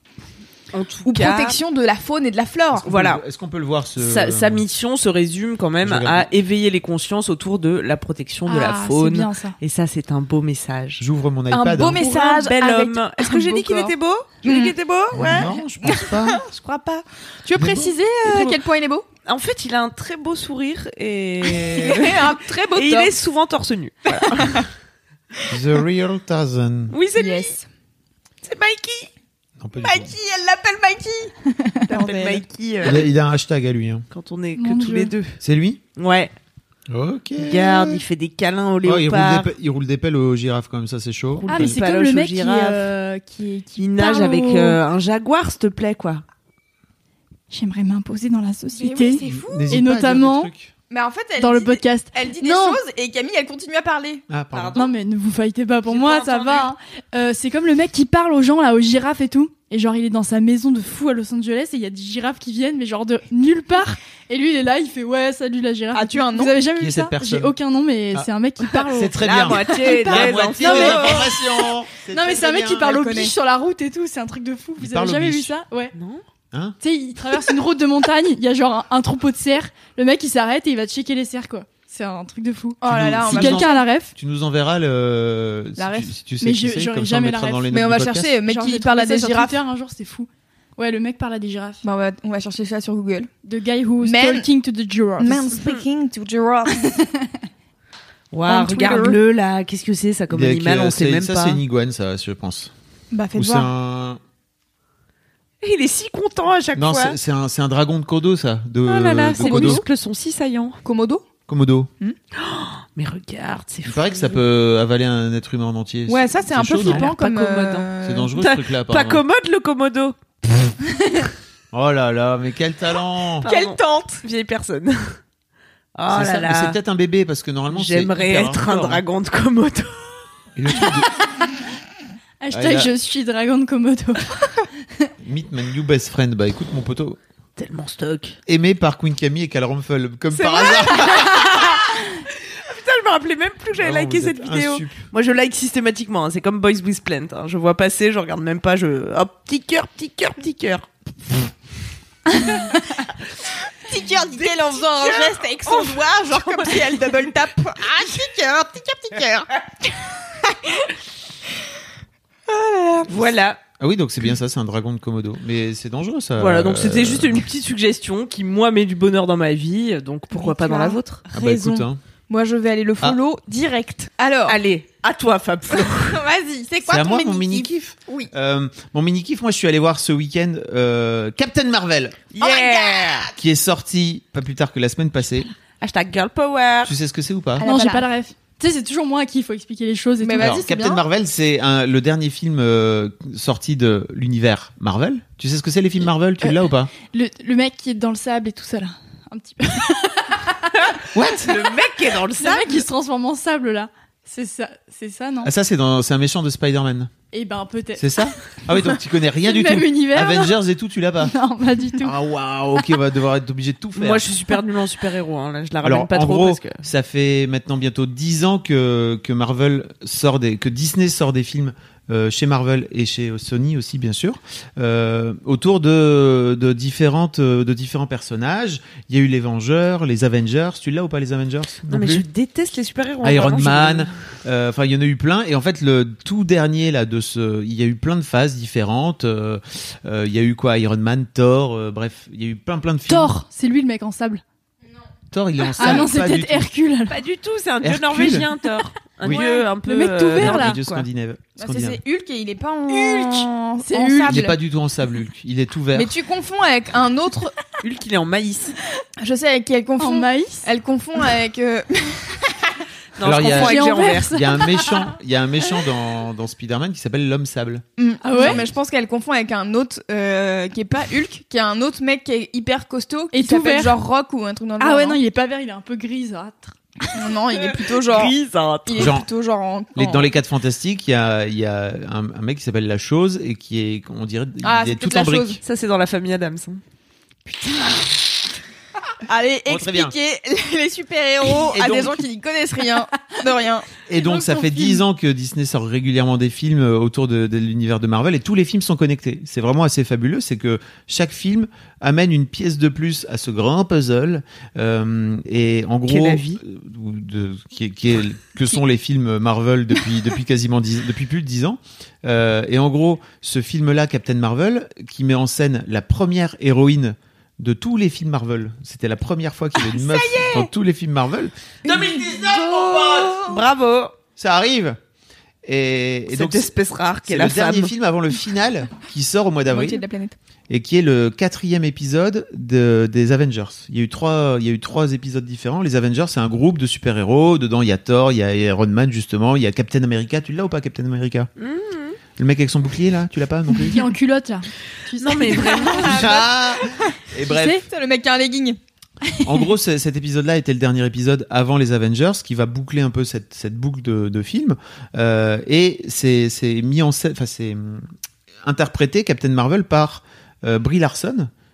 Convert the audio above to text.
En tout Ou cas- protection de la faune et de la flore. Voilà. Est-ce qu'on peut le voir ce Sa, sa mission se résume quand même Je regarde. à éveiller les consciences autour de la protection de la Ah, c'est faune. bien, ça. Et ça, c'est un beau message. J'ouvre mon hein. Un beau message. bel avec homme. Est-ce que un j'ai beau dit qu'il corps. était beau J'ai dit qu'il était beau Ouais. Oh, Non, je pense pas. je crois pas. Tu veux préciser euh, à quel point il est beau En fait, il a un très beau sourire et Il est un très beau Et il torse. est souvent torse nu. Voilà. The Real Tarzan. oui, c'est lui. C'est Mikey. Non, pas du tout. Mikey, elle l'appelle Mikey. Il s'appelle Mikey euh, Il a, il a un hashtag à lui. hein. quand on est que Mon tous Dieu. les deux. C'est lui Ouais. Ok. Garde, il fait des câlins au Oh, il, roule léopard. des, pe- il roule des pelles aux girafes quand même, ça c'est chaud. Ah, mais c'est comme paloche le aux mec qui, girafes. euh, qui, qui Il nage parle avec au- euh, un jaguar, s'il te plaît, quoi. J'aimerais m'imposer dans la société. Mais oui, c'est fou. N'hésite Et pas à dire notamment Mais en fait, elle dans le dit- podcast. Elle dit des Non. choses et Camille, elle continue à parler. Ah, Non mais ne vous fightez pas pour moi, ça va. hein. Euh, c'est comme le mec qui parle aux gens là, aux girafes et tout. Et genre il est dans sa maison de fou à Los Angeles et il y a des girafes qui viennent mais genre de nulle part. Et lui il est là, il fait ouais salut la girafe. Ah tu as un nom Vous avez jamais Qui vu est cette ça personne J'ai aucun nom mais Ah. c'est un mec qui parle. aux- C'est très bien. Qui parle- la moitié des Non, mais- informations. Non mais c'est un mec qui parle on aux le connaît. biches sur la route et tout, c'est un truc de fou. Vous parle avez aux jamais vu biches. ça Ouais. Non. Hein Tu sais, il traverse une route de montagne, il y a genre un, un troupeau de cerfs, le mec il s'arrête et il va checker les cerfs quoi. C'est un truc de fou. Oh là là, on si va- quelqu'un a la ref, Tu nous enverras le. La si, ref. tu, si tu sais Mais qui je- c'est, j'aurais comme ça on jamais mettra la dans ref. les Mais notes on du va podcast. chercher euh, mec Genre, j'ai qui trouvé parle à ça des sur girafes. Twitter un jour, c'est fou. Ouais, le mec parle à des girafes. Bah, on, va, on va chercher ça sur Google. The guy who was Men- talking to the giraffes. Man speaking to giraffes. Waouh, On Twitter. regarde-le là, qu'est-ce que c'est ça comme Il y a animal que- On sait c'est- même ça, pas. c'est une iguane, ça, je pense. Bah Ou c'est un. Il est si content à chaque Non, fois. c'est- c'est un, c'est un dragon de Kodo, ça. De, Oh là là, de ses Kodo. muscles sont si saillants. Komodo Komodo. Mais regarde, c'est Il fou. paraît que ça peut avaler un être humain en entier. Ouais, ça c'est un peu chaud, non hein. flippant Pas comme. commode, euh, C'est dangereux ce truc-là. Pas apparemment. commode le commodo. Oh là là, mais quel talent Quelle tente Vieille personne. Oh là C'est ça, mais Oh là. C'est peut-être un bébé parce que normalement c'est J'aimerais hyper être un hardcore, hein. dragon de commodo. Et le truc de Ah, Hashtag il a- je suis dragon de Komodo. Meet my new best friend. Bah écoute, mon poteau. Tellement stock. Aimé par Queen Camille et Cal Rumpel, comme C'est par vrai hasard. Putain, je me rappelais même plus que j'avais Vraiment, liké vous cette êtes vidéo. insup. Moi, je like systématiquement. hein. C'est comme Boys with Plant. hein. Je vois passer, je regarde même pas. Je hop, petit cœur, petit cœur, petit cœur. petit cœur dit-elle en faisant un geste avec son doigt, genre bah. comme si elle double tape. Ah, petit cœur, petit cœur, petit cœur. Voilà. Ah oui, donc c'est bien ça, c'est un dragon de Komodo. Mais c'est dangereux ça. Voilà. Donc Euh, c'était juste une petite suggestion qui moi met du bonheur dans ma vie. Donc pourquoi Mais pas dans la Clara. vôtre Ah bah écoute, raison. hein. Ah. Moi je vais aller le follow direct. Alors, Allez, à toi, Fab. Oh Flo. vas-y, c'est quoi C'est à ton moi mon mini mini-kiff kiff. Oui. Euh, mon mini kiff, moi je suis allé voir ce week-end euh, Captain Marvel, yeah. qui est sorti pas plus tard que la semaine passée. Hashtag girl Ah. power. Tu sais ce que c'est ou pas Elle a non, pas j'ai la pas la ref. Tu sais, c'est toujours moi à qui il faut expliquer les choses et Mais tout. vas-y, Alors, c'est Captain bien. Marvel, c'est un- le dernier film euh, sorti de l'univers Marvel. Tu sais ce que c'est les films Marvel Tu l'as ou pas Le, le mec qui est dans le sable et tout ça là. Un petit peu. What Le mec qui est dans le Le sac. mec qui se transforme en sable là. C'est ça, c'est ça non Ah, ça c'est dans c'est un méchant de Spider-Man. Et ben peut-être. C'est ça Ah oui, donc tu connais rien C'est du le tout. même univers, non Avengers et tout, tu l'as pas. Non, pas du tout. Ah waouh, ok, on va devoir être obligé de tout faire. Moi, je suis super nul en super héros. Là, je la ramène Alors, pas en trop gros, parce que. ça fait maintenant bientôt 10 ans que, que Marvel sort des, que Disney sort des films euh, chez Marvel et chez Sony aussi, bien sûr, euh, autour de, de différentes, euh, de différents personnages. Il y a eu les Vengeurs, les Avengers. Tu l'as ou pas les Avengers Non, mais plus je déteste les super héros. Iron Man, euh, enfin il y en a eu plein et en fait le tout dernier là de ce, il y a eu plein de phases différentes. euh, euh, il y a eu quoi Iron Man, Thor, euh, bref, il y a eu plein plein de films. Thor, c'est lui le mec en sable. Thor, il est en Ah salle, non, c'est pas du peut-être tout. Hercule. alors. Pas du tout, c'est un dieu dieu Hercule. norvégien, norvégien, Thor. Un Oui. dieu un peu. Le mec tout euh, vert, là. Norvégien, quoi. scandinave. Bah, ça, scandinave. c'est Hulk et il est pas en. Hulk C'est en Hulk. sable. Il est pas du tout en sable, Hulk. Il est tout vert. Mais tu confonds avec un autre. Hulk, il est en maïs. Je sais avec qui elle En confond. maïs. Elle confond avec. euh, Non, Alors, je il y a- confonds avec Et en géant vert, vert. ça. Il y a un méchant, il y a un méchant dans, dans Spider-Man qui s'appelle l'homme sable. hmm, Ah ouais non, mais je pense qu'elle confond avec un autre euh, qui est pas Hulk, qui est un autre mec qui est hyper costaud, Et qui tout s'appelle vert. genre Rock ou un truc dans le Ah genre, hein. ouais, non, il est pas vert, il est un peu grisâtre. non, non, il est plutôt genre. Il est Genre, plutôt genre en. Les- Oh. en- dans les quatre fantastiques, il y a, il y a un, un mec qui s'appelle la chose et qui est, on dirait, il Ah, est c'est tout peut-être en la briques. chose. Ça, c'est dans la famille Adams. hein. Allez, Bon, très bien. expliquer les super-héros Et à des donc- Ah gens qui n'y connaissent rien, de rien. Et donc, ça fait dix ans que Disney sort régulièrement des films euh, autour de, de l'univers de Marvel et tous les films sont connectés. C'est vraiment assez fabuleux, c'est que chaque film amène une pièce de plus à ce grand puzzle. euh, et en gros, Qu'est la vie. euh, ou de- qui est- qui est- que sont les films Marvel depuis depuis quasiment dix- depuis plus de dix ans. Euh, et en gros, ce film-là, Captain Marvel, qui met en scène la première héroïne de tous les films Marvel. C'était la première fois qu'il Ah, y avait une meuf dans tous les films Marvel. Bravo Ça arrive. Et, et Cette espèce rare qu'est c'est la le dernier femme. film avant le final qui sort au mois Moitié d'avril de la planète. et qui est le quatrième épisode de, des Avengers. Il y a eu trois, il y a eu trois épisodes différents. Les Avengers, c'est un groupe de super héros. Dedans, il y a Thor, il y a Iron Man justement, il y a Captain America. Tu l'as ou pas Captain America Mm-hmm. Le mec avec son bouclier là, tu l'as pas non plus Qui est en culotte là. Non mais vraiment. Ah, Et bref. Tu sais, c'est le mec qui a un legging. En gros, c'est- cet épisode-là était le dernier épisode avant les Avengers, qui va boucler un peu cette, cette boucle de, de film. Euh, et c'est c'est mis en scène, enfin, c'est hum, interprété Captain Marvel par euh, Brie Larson,